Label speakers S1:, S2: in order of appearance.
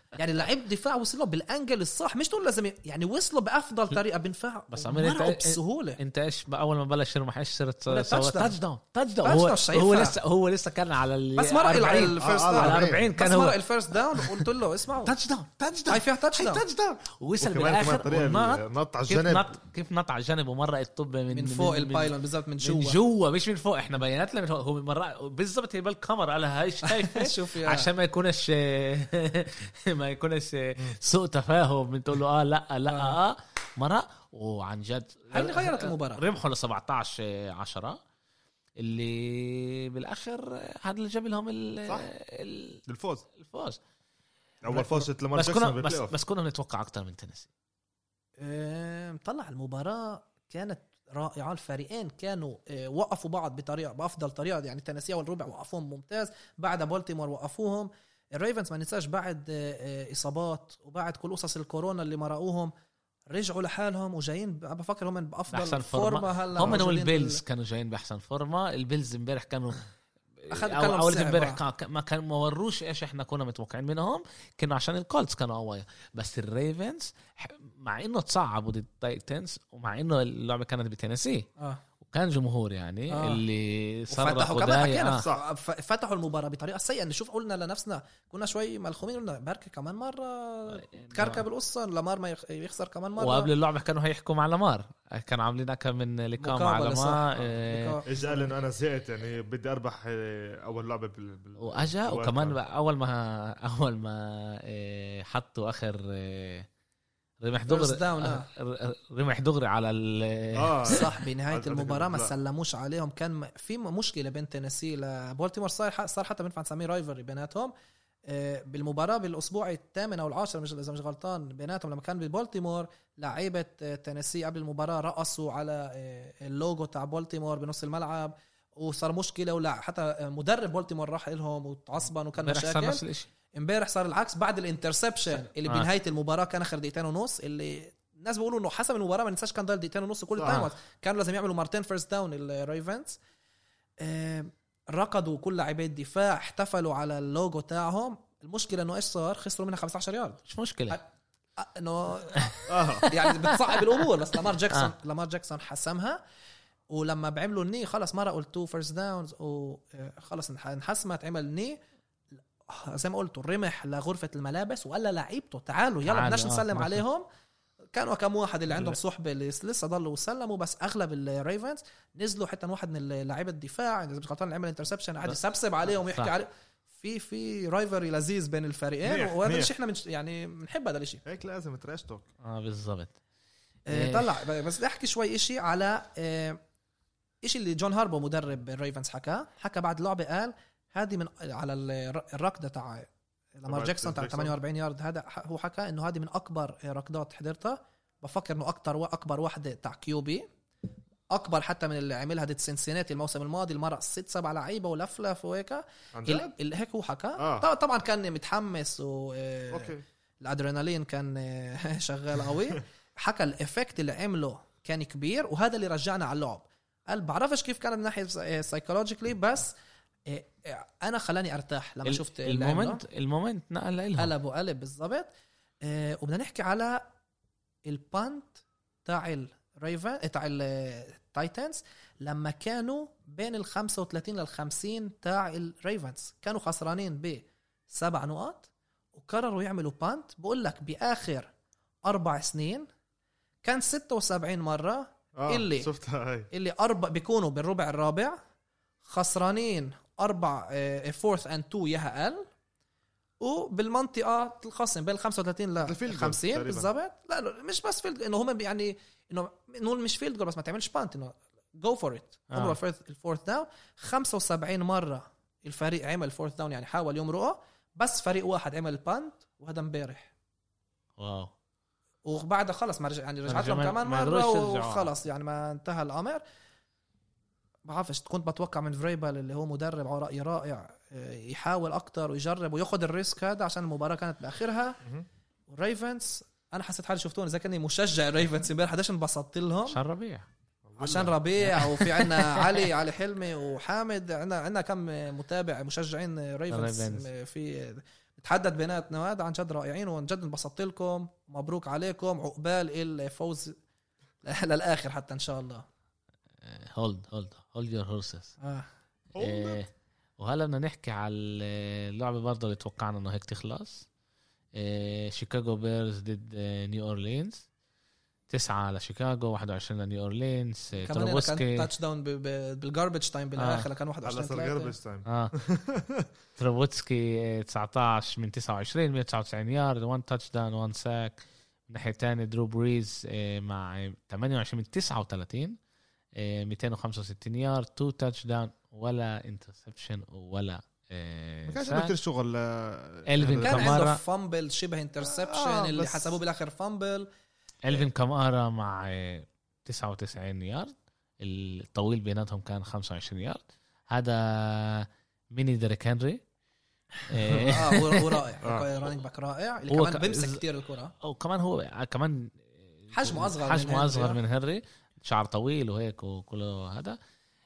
S1: يعني اللاعب دفاع وصله بالانجل الصح. مش تقول لازم يعني وصله بأفضل طريقة بينفع
S2: بس عمال يتع-
S1: بسهولة.
S2: انت إيش أول ما بلش يرمح إيش صرت. تاتش داون تاتش داون
S1: touchdown.
S2: هو. هو لسه هو لسه كان على ال
S1: بس مرق على
S2: 40
S1: الفيرست
S3: آه، آه،
S2: على
S1: داون
S2: 40
S1: بس
S2: كان
S1: مرق
S2: هو
S1: الفيرست داون وقلت له اسمعوا.
S2: تاتش داون تاتش داون
S1: هاي فيها تاتش داون
S2: تاتش داون وصل بالاخر
S3: النط على
S2: كيف
S3: الجنب.
S2: نط؟ كيف نط على الجنب ومرق الطب من
S1: من فوق البايلون بالضبط من
S2: من
S1: جوا
S2: جوا مش من فوق. إحنا بياناتنا من فوق. هو مرة بالضبط هي بالكاميرا على هاي شايفه
S1: شوف يا.
S2: عشان ما يكونش ما يكونش سوء تفاهم بتقول له آه لا لا آه. مرق وعن جد
S1: اللي غيرت المباراة.
S2: ربحوا ل 17 10 اللي بالآخر هذا اللي جاب لهم ال-
S3: صح.
S2: ال-
S3: الفوز.
S2: الفوز.
S3: أول فوز لامار
S2: بس
S3: جاكسون
S2: كنا بس. بس كنا بنتوقع أكثر من تنسي
S1: آه، طلع المباراة كانت رائعة. الفريقين كانوا آه، وقفوا بعض بطريقة بأفضل طريقة. يعني تنسيه أول ربع وقفوهم ممتاز. بعد بولتيمور وقفوهم. الريفنز ما ننساش بعد آه، آه، إصابات وبعد كل قصص الكورونا اللي مرقوهم. رجعوا لحالهم وجايين بفكر هم بأفضل
S2: بأحسن
S1: فورما,
S2: فورما.
S1: هلا
S2: هم والبيلز كانوا جايين بأحسن فورما البيلز امبارح كانوا أو
S1: كانوا أول
S2: امبارح ما كان ما وروش إيش إحنا كنا متوقعين منهم. كانوا عشان الكولتس كانوا قوية بس الريفنز مع إنه تصعبوا ضد التايتنز ومع إنه اللعبة كانت بتنسي
S1: آه.
S2: وكان جمهور يعني
S1: آه.
S2: اللي صرخ
S1: وفتحوا كمان حكينا
S2: آه.
S1: فتحوا المباراة بطريقة سيئة نشوف قلنا لنفسنا كنا شوي ملخومين قلنا بركة كمان مرة كركب القصة لامار ما يخ- يخسر كمان مرة
S2: وقبل اللعبة كانوا هيحكوا مع لامار كانوا عاملين كم من لقاء مع. لامار
S1: آه، لقاء.
S3: إيش قال إنه أنا زهقت يعني بدي أربح آه، أول لعبة بال, بال... وأجا
S2: وكمان. أول ما أول ما حطوا آخر إيه، رمح دغري
S1: down، آه.
S2: آه، رمح دغري على ال
S3: آه.
S1: صح بنهايه المباراة ما. سلموش عليهم. كان في مشكلة بين تينيسي لبولتيمور صار صار حتى بينفع نسميه رايفري بيناتهم. آه، بالمباراة بالأسبوع الثامن أو العاشر مش إذا مش غلطان بيناتهم لما كان ببولتيمور لعيبة آه، تينيسي قبل المباراة رقصوا على آه، اللوجو تاع بولتيمور بنص الملعب وصار مشكلة ولا حتى آه، مدرب بولتيمور راح لهم وتعصبن وكان
S2: صار نفس
S1: مشاكل
S2: الشيء
S1: امبارح صار العكس. بعد الانترسبشن اللي
S2: آه.
S1: بنهاية المباراة كان آخر دقيقتين ونص اللي الناس بيقولوا إنه حسب المباراة ما ننساش كان ضل دقيقتين ونص كل. التايم اوت كانوا لازم يعملوا مرتين فيرست داون الريفنز آه، ركضوا كل لاعبي الدفاع احتفلوا على اللوجو تاعهم. المشكلة إنه إيش صار؟ خسروا منها 15 يارد
S2: مش
S1: مشكلة.
S3: إنه
S1: يعني بتصعب الأمور. بس لامار جاكسون
S2: آه.
S1: لامار جاكسون حسمها. ولما بعملوا الني خلص مرقوا التو فيرست داونز وخلص انحسمت عمل ني زي ما قلتوا رمح لغرفة الملابس وقال لعيبته تعالوا يلا بدناش
S2: آه،
S1: نسلم عليهم كانوا كم واحد اللي عندهم. صحبه اللي لسه ضلوا وسلموا بس أغلب الريفنز نزلوا حتى واحد من لاعيبة الدفاع إذا مش غلطان عمل انترسبشن قاعد
S2: بس-
S1: يسبسب عليهم ويحكي
S2: صح.
S1: عليه في في رايفري لذيذ بين الفريقين وهذا. الشيء إحنا منش يعني بنحب هذا الشيء
S3: هيك لازم تراش توك
S2: آه بالضبط
S1: إيه،
S2: إيه.
S1: طلع بس بدي أحكي شوي إشي على إيه، إشي اللي جون هاربو مدرب الريفنز حكى حكى بعد اللعبه قال هذه من على الر- الركضة تاع لامار جاكسون تاع
S3: جاكسون.
S1: 48 يارد هذا هو حكى إنه هذه من أكبر ركضات حضرتها. بفكر إنه أكتر أكبر واحدة تاع كيوبي أكبر حتى من اللي عملها ضد سنسيناتي الموسم الماضي المرق ست سبع لعيبة ولفلف وهيك. هيك هو حكى.
S3: آه.
S1: طبعا- كان متحمس و إيه،
S3: أوكي.
S1: الأدرينالين كان شغال قوي. حكى الإفكت اللي عمله كان كبير وهذا اللي رجعنا على اللعب. قال بعرفش كيف كان من ناحية سايكولوجيكلي بس إيه، إيه، أنا خلاني أرتاح لما
S2: ال-
S1: شفت.
S2: المومنت المومنت نقل لهم
S1: قلب وقلب بالضبط. آه، وبدنا نحكي على البانت تاع الريفن تاع التايتنز لما كانوا بين ال 35 لل 50 تاع الريفنز كانوا خسرانين بسبع نقط وقرروا يعملوا بانت. بقول لك بآخر أربع سنين كان 76 مرة
S3: آه
S1: اللي-
S3: شفتها هاي.
S1: اللي أربع بيكونوا بالربع الرابع خسرانين أربع فورث اند تو ياها أقل وبالمنطقة الخصم بين ال 35 ل
S3: الفيلد جول
S1: 50
S3: تقريباً.
S1: بالضبط. لا مش بس فيلد إنه هم يعني إنه نقول مش فيلد جول بس ما تعملش بانت إنه جو فور ات
S2: آه.
S1: الفورث داون 75 مرة الفريق عمل فورث داون يعني حاول يمرقه بس فريق واحد عمل بانت وهذا امبارح.
S2: واو.
S1: وبعدها خلص ما رجع يعني رجعت
S2: رجع
S1: لهم
S2: ما-
S1: كمان
S2: ما
S1: مره. وخلص يعني ما انتهى الأمر. بعرفش كنت بتوقع من فريبل اللي هو مدرب على رايي رائع آه، يحاول أكتر ويجرب وياخذ الريسك هذا عشان المباراة كانت
S3: بآخرها.
S1: والريفنز أنا حسيت حالي شفتوني إذا كأني مشجع الريفنز امبارح قديش انبسطت لهم.
S2: عشان ربيع.
S1: عشان ربيع وفي عنا علي علي حلمي وحامد. عنا عنا كم متابع مشجعين ريفنز
S2: الريفنز.
S1: في نتحدد بيناتنا هذا عن جد رائعين وعن جد انبسطت لكم. مبروك عليكم. عقبال الفوز للآخر حتى إن شاء الله.
S2: هولد هولد هولد يور هورسز
S1: آه.
S2: وهلا بدنا نحكي على اللعبة برضه اللي توقعنا إنه هيك تخلص. شيكاغو بيرز ضد نيو اورلينز تسعة لشيكاغو 21 لنيو اورلينز
S1: كمان هنا كان
S2: تروبوسكي
S1: تاتش داون بالجاربج تايم بالاخر كان
S3: على
S1: 21
S3: صار
S1: 3
S3: جاربج تايم
S2: آه تروبوتسكي إيه، 19 من 29 199 يارد 1 تاتش داون 1 ساك من ناحية تانية درو بريز مع 28 من 39 إيه، 265 يارد 2 تاتش داون ولا انترسبشن ولا إيه،
S3: ما كانش. عنده كثير شغل آه،
S2: إلفين
S3: هذا-
S1: كان
S2: كامارا.
S1: عنده فامبل شبه انترسبشن
S3: آه،
S1: اللي حسبوه بالآخر فامبل
S2: إلفين كامارا مع آه، 99 يارد. الطويل بيناتهم كان 25 يارد. هذا ميني ديريك هنري.
S1: آه هو رائع.
S3: آه.
S1: رانينج باك رائع. اللي كمان بيمسك كثير الكرة.
S2: وكمان هو آه، كمان
S1: حجمه أصغر من
S2: حجمه أصغر
S1: آه.
S2: من هنري. شعر طويل وهيك وكله هذا.